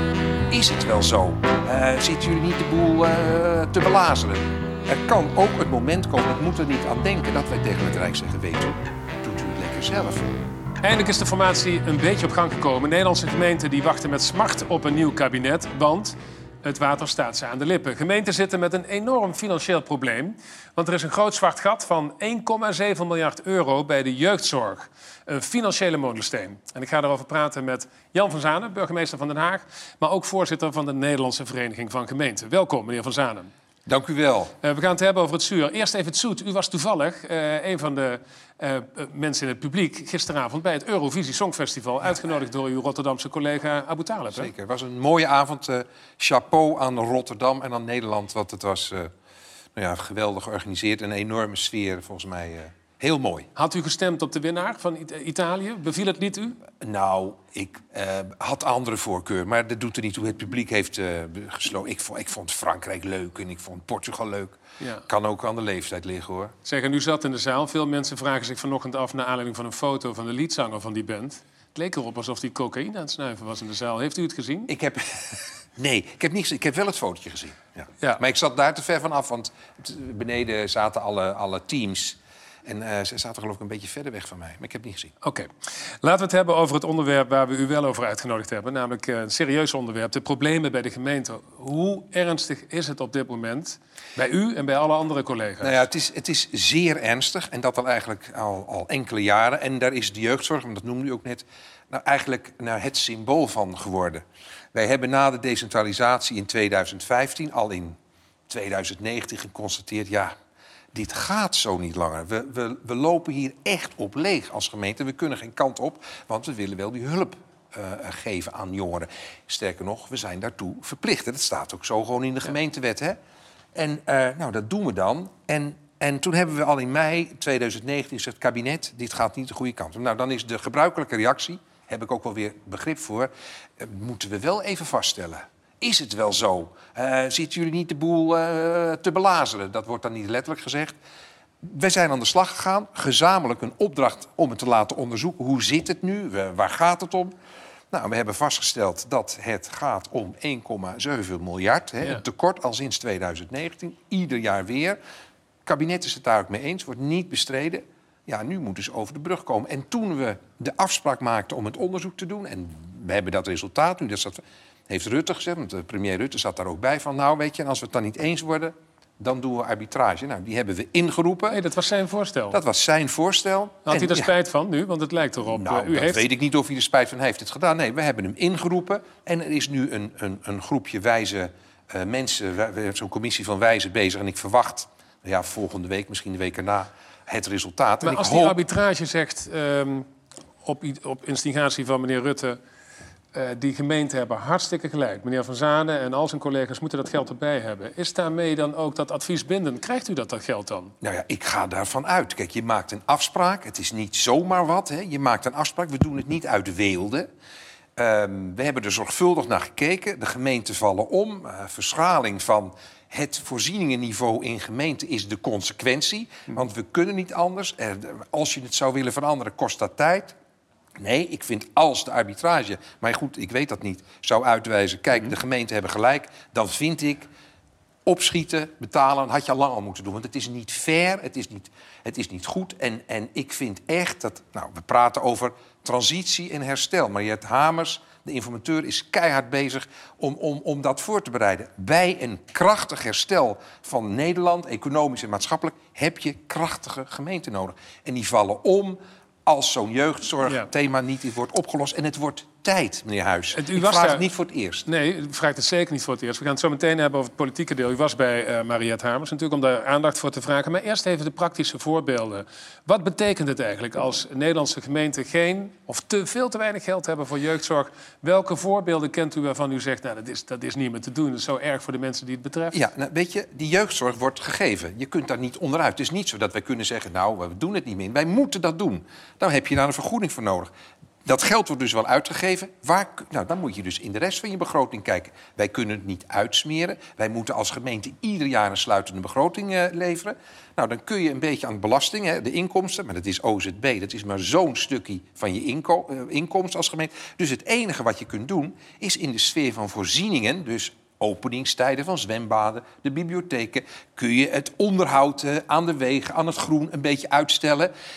Is het wel zo? Uh, zitten jullie niet de boel uh, te belazeren? Er kan ook het moment komen, ik moet er niet aan denken, dat wij tegen het Rijk zeggen: Weet u, doet u het lekker zelf. Eindelijk is de formatie een beetje op gang gekomen. Nederlandse gemeenten die wachten met smart op een nieuw kabinet. Want het water staat ze aan de lippen. Gemeenten zitten met een enorm financieel probleem. Want er is een groot zwart gat van 1,7 miljard euro bij de jeugdzorg. Een financiële molensteen. En ik ga erover praten met Jan van Zanen, burgemeester van Den Haag. Maar ook voorzitter van de Nederlandse Vereniging van Gemeenten. Welkom, meneer van Zanen. Dank u wel. Uh, we gaan het hebben over het zuur. Eerst even het zoet. U was toevallig uh, een van de uh, mensen in het publiek gisteravond bij het Eurovisie Songfestival. Uitgenodigd door uw Rotterdamse collega Abu Talib. Zeker. Het was een mooie avond. chapeau aan Rotterdam en aan Nederland. Want het was nou ja, geweldig georganiseerd. Een enorme sfeer volgens mij. Heel mooi. Had u gestemd op de winnaar van Italië? Beviel het niet u? Nou, ik uh, had andere voorkeur, maar dat doet er niet toe. Het publiek heeft uh, gesloten. Ik vond, ik vond Frankrijk leuk en ik vond Portugal leuk. Ja. Kan ook aan de leeftijd liggen, hoor. Zeg, en u zat in de zaal. Veel mensen vragen zich vanochtend af... naar aanleiding van een foto van de liedzanger van die band. Het leek erop alsof hij cocaïne aan het snuiven was in de zaal. Heeft u het gezien? Ik heb... Nee, ik heb, niet, ik heb wel het fotootje gezien. Ja. ja. Maar ik zat daar te ver van af, want beneden zaten alle, alle teams... En uh, ze zaten geloof ik een beetje verder weg van mij. Maar ik heb het niet gezien. Oké. Laten we het hebben over het onderwerp waar we u wel over uitgenodigd hebben. Namelijk uh, een serieus onderwerp. De problemen bij de gemeente. Hoe ernstig is het op dit moment bij u en bij alle andere collega's? Nou ja, het is, het is zeer ernstig. En dat al eigenlijk al, al enkele jaren. En daar is de jeugdzorg, dat noemde u ook net... Nou, eigenlijk nou, het symbool van geworden. Wij hebben na de decentralisatie in 2015 al in 2019 geconstateerd... ja, dit gaat zo niet langer. We, we, we lopen hier echt op leeg als gemeente. We kunnen geen kant op, want we willen wel die hulp uh, geven aan jongeren. Sterker nog, we zijn daartoe verplicht. Dat staat ook zo gewoon in de gemeentewet. Hè? En uh, nou, dat doen we dan. En, en toen hebben we al in mei 2019 gezegd... kabinet, dit gaat niet de goede kant op. Nou, dan is de gebruikelijke reactie, heb ik ook wel weer begrip voor... Uh, moeten we wel even vaststellen is het wel zo? Uh, zitten jullie niet de boel uh, te belazeren? Dat wordt dan niet letterlijk gezegd. Wij zijn aan de slag gegaan, gezamenlijk een opdracht om het te laten onderzoeken. Hoe zit het nu? waar gaat het om? Nou, we hebben vastgesteld dat het gaat om 1,7 miljard. Hè, Een tekort al sinds 2019, ieder jaar weer. Het kabinet is het daar ook mee eens, wordt niet bestreden. Ja, nu moeten ze over de brug komen. En toen we de afspraak maakten om het onderzoek te doen... en we hebben dat resultaat nu, dat staat heeft Rutte gezegd, want de premier Rutte zat daar ook bij... van nou, weet je, als we het dan niet eens worden, dan doen we arbitrage. Nou, die hebben we ingeroepen. Nee, dat was zijn voorstel. Dat was zijn voorstel. Had hij er spijt van nu? Want het lijkt erop. Nou, U dat heeft... weet ik niet of hij er spijt van heeft het gedaan. Nee, we hebben hem ingeroepen. En er is nu een, een, een groepje wijze uh, mensen, zo'n commissie van wijzen bezig. En ik verwacht, ja, volgende week, misschien de week erna, het resultaat. Maar en als die arbitrage zegt, um, op, op instigatie van meneer Rutte... Uh, die gemeenten hebben hartstikke gelijk. Meneer Van Zanen en al zijn collega's moeten dat geld erbij hebben. Is daarmee dan ook dat advies bindend? Krijgt u dat, dat geld dan? Nou ja, ik ga daarvan uit. Kijk, je maakt een afspraak. Het is niet zomaar wat. Hè. Je maakt een afspraak. We doen het niet uit de weelde. Um, we hebben er zorgvuldig naar gekeken. De gemeenten vallen om. Uh, verschaling van het voorzieningenniveau in gemeenten is de consequentie. Want we kunnen niet anders. Er, als je het zou willen veranderen, kost dat tijd. Nee, ik vind als de arbitrage, maar goed, ik weet dat niet, zou uitwijzen... kijk, mhm. de gemeenten hebben gelijk, dan vind ik opschieten, betalen, had je al lang al moeten doen. Want het is niet fair, het is niet, het is niet goed. En, en ik vind echt dat... Nou, we praten over transitie en herstel. Maar hebt Hamers, de informateur, is keihard bezig om, om, om dat voor te bereiden. Bij een krachtig herstel van Nederland, economisch en maatschappelijk... heb je krachtige gemeenten nodig. En die vallen om als zo'n jeugdzorgthema niet wordt opgelost. En het wordt tijd, meneer Huis. Het, u ik was vraag daar... het niet voor het eerst. Nee, u vraagt het zeker niet voor het eerst. We gaan het zo meteen hebben over het politieke deel. U was bij uh, Mariette Hamers natuurlijk om daar aandacht voor te vragen. Maar eerst even de praktische voorbeelden. Wat betekent het eigenlijk als Nederlandse gemeenten geen... of te veel te weinig geld hebben voor jeugdzorg? Welke voorbeelden kent u waarvan u zegt... nou, dat is, dat is niet meer te doen, dat is zo erg voor de mensen die het betreft? Ja, nou, weet je, die jeugdzorg wordt gegeven. Je kunt daar niet onderuit. Het is niet zo dat wij kunnen zeggen... nou, we doen het niet meer. Wij moeten dat doen. Daar heb je daar een vergoeding voor nodig Dat geld wordt dus wel uitgegeven. Waar, nou, dan moet je dus in de rest van je begroting kijken. Wij kunnen het niet uitsmeren. Wij moeten als gemeente ieder jaar een sluitende begroting uh, leveren. Nou, dan kun je een beetje aan belasting, de inkomsten... maar dat is OZB, dat is maar zo'n stukje van je inko uh, inkomsten als gemeente. Dus het enige wat je kunt doen, is in de sfeer van voorzieningen... dus openingstijden van zwembaden, de bibliotheken... kun je het onderhoud uh, aan de wegen, aan het groen een beetje uitstellen.